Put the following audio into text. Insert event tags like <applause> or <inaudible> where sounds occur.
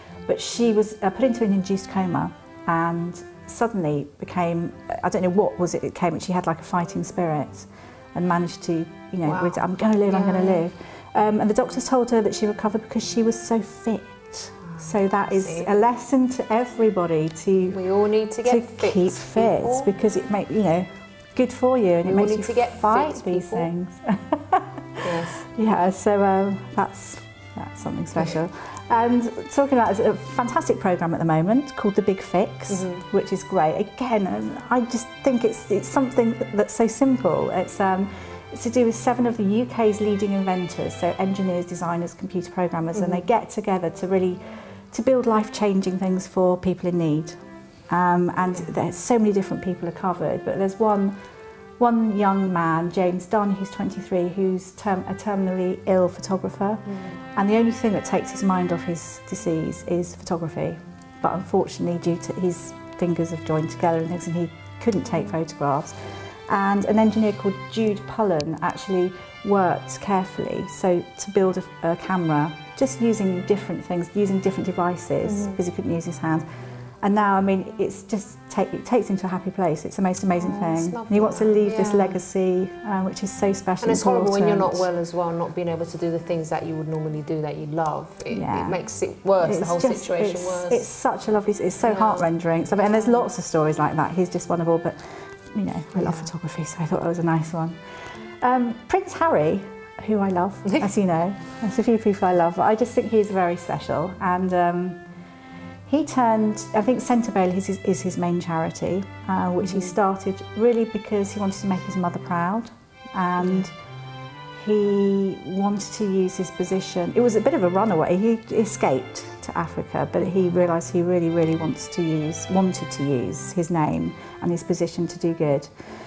but she was uh, put into an induced coma and suddenly became I don't know what was it it came but she had like a fighting spirit and managed to you know Wow. I'm going to live I'm going to live. Um, and the doctors told her that she recovered because she was so fit so that is See. a lesson to everybody to We all need to to fit. keep fit people. because it make you know good for you and We it makes need you to get fight fit, these people. things Yes. <laughs> yeah, so um, that's that's something special. And talking about a fantastic program at the moment called The Big Fix, Mm-hmm. which is great. Again, um, I just think it's it's something that's so simple. It's um, it's to do with seven of the UK's leading inventors, so engineers, designers, computer programmers, and they Mm-hmm. get together to really to build life-changing things for people in need. Um, and there's so many different people are covered, but there's one one young man, James Dunn, who's 23, who's term, a terminally ill photographer, and the only thing that takes his mind off his disease is photography. But unfortunately, due to his fingers have joined together and things, and he couldn't take photographs. And an engineer called Jude Pullen actually worked carefully so to build a, a camera, just using different things, using different devices because he couldn't use his hands. And now, I mean, it's just take, it takes him to a happy place. It's the most amazing Oh, thing. And he wants to leave this legacy, um, which is so special. And it's horrible when you're not well as well, not being able to do the things that you would normally do that you love. It, Yeah. it makes it worse, the It's whole just- situation it's, worse. It's such a lovely, it's so Yeah. heart rendering. So, and there's lots of stories like that. He's just one of all, but you know, I love photography, so I thought that was a nice one. Um, Prince Harry, who I love, <laughs> as you know, there's a few people I love, but I just think he's very special. And um, he turned, I think Sentebale is his, is his main charity, uh, which he started really because he wanted to make his mother proud. And he wanted to use his position. It was a bit of a runaway. He escaped to Africa, but he realised he really, really wants to use, wanted to use his name and his position to do good.